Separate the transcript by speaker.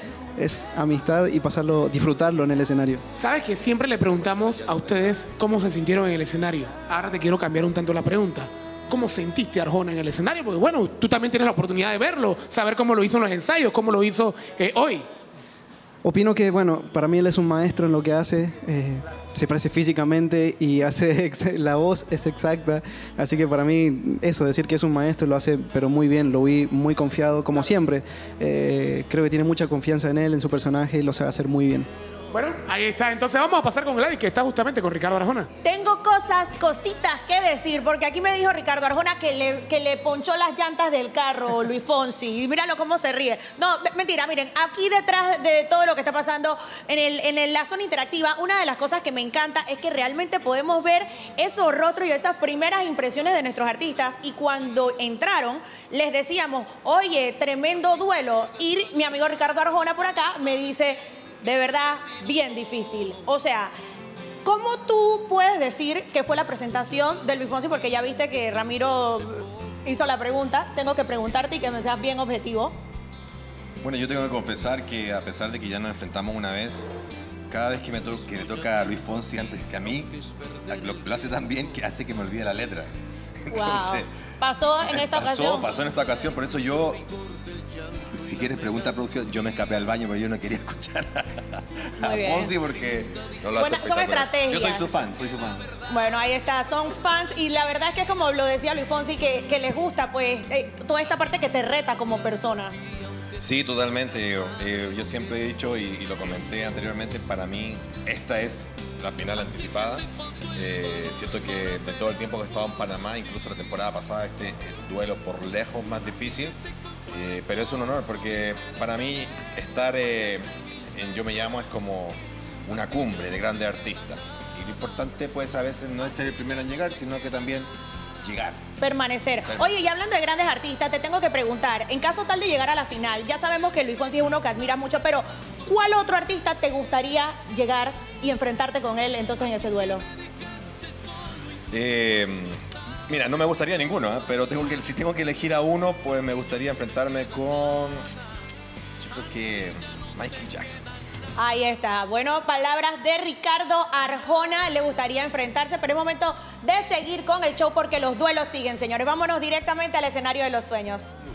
Speaker 1: es amistad y pasarlo, disfrutarlo en el escenario.
Speaker 2: Sabes que siempre le preguntamos a ustedes cómo se sintieron en el escenario. Ahora te quiero cambiar un tanto la pregunta. ¿Cómo sentiste Arjona en el escenario? Porque bueno, tú también tienes la oportunidad de verlo, saber cómo lo hizo en los ensayos, cómo lo hizo eh, hoy.
Speaker 1: Opino que, bueno, para mí él es un maestro en lo que hace. eh, se parece físicamente y hace ex- la voz es exacta. Así que para mí eso, decir que es un maestro, lo hace pero muy bien. Lo vi muy confiado, como siempre. Eh, creo que tiene mucha confianza en él, en su personaje y lo sabe hacer muy bien.
Speaker 2: Bueno, ahí está. Entonces vamos a pasar con Gladys, que está justamente con Ricardo Arjona.
Speaker 3: Tengo cosas, cositas que decir, porque aquí me dijo Ricardo Arjona que le, que le ponchó las llantas del carro, Luis Fonsi. Y míralo cómo se ríe. No, me- mentira, miren, aquí detrás de todo lo que está pasando en, el, en la zona interactiva, una de las cosas que me encanta es que realmente podemos ver esos rostros y esas primeras impresiones de nuestros artistas. Y cuando entraron, les decíamos, oye, tremendo duelo. Y mi amigo Ricardo Arjona por acá me dice, de verdad, bien difícil. O sea, ¿Cómo tú puedes decir que fue la presentación de Luis Fonsi? Porque ya viste que Ramiro hizo la pregunta. Tengo que preguntarte y que me seas bien objetivo.
Speaker 4: Bueno, yo tengo que confesar que a pesar de que ya nos enfrentamos una vez, cada vez que, me le toca a Luis Fonsi antes que a mí, lo, lo hace tan bien que hace que me olvide la letra.
Speaker 3: Wow. Pasó en esta
Speaker 4: pasó,
Speaker 3: ocasión.
Speaker 4: pasó en esta ocasión, por eso yo, si quieres pregunta a producción, yo me escapé al baño porque yo no quería escuchar a, a. Fonsi porque no lo hace
Speaker 3: Buena- son
Speaker 4: espectacular. Yo soy
Speaker 3: estrategias.
Speaker 4: su fan, soy su fan.
Speaker 3: Bueno, ahí está, son fans y la verdad es que es como lo decía Luis Fonsi, que, que les gusta pues eh, toda esta parte que te reta como persona.
Speaker 4: Sí, totalmente. Yo, eh, yo siempre he dicho y, y lo comenté anteriormente, para mí esta es la final anticipada. Eh, siento que de todo el tiempo que he estado en Panamá, incluso la temporada pasada, este es el duelo por lejos más difícil. Eh, pero es un honor porque para mí estar eh, en Yo Me Llamo es como una cumbre de grandes artistas. Y lo importante pues a veces no es ser el primero en llegar, sino que también llegar.
Speaker 3: Permanecer. Oye, y hablando de grandes artistas, te tengo que preguntar, en caso tal de llegar a la final, ya sabemos que Luis Fonsi es uno que admiras mucho, pero ¿cuál otro artista te gustaría llegar y enfrentarte con él entonces en ese duelo?
Speaker 4: Eh, mira, no me gustaría ninguno, ¿eh? pero tengo que, si tengo que elegir a uno, pues me gustaría enfrentarme con. Yo creo que Michael Jackson.
Speaker 3: Ahí está. Bueno, palabras de Ricardo Arjona. Le gustaría enfrentarse, pero es momento de seguir con el show porque los duelos siguen, señores. Vámonos directamente al escenario de los sueños.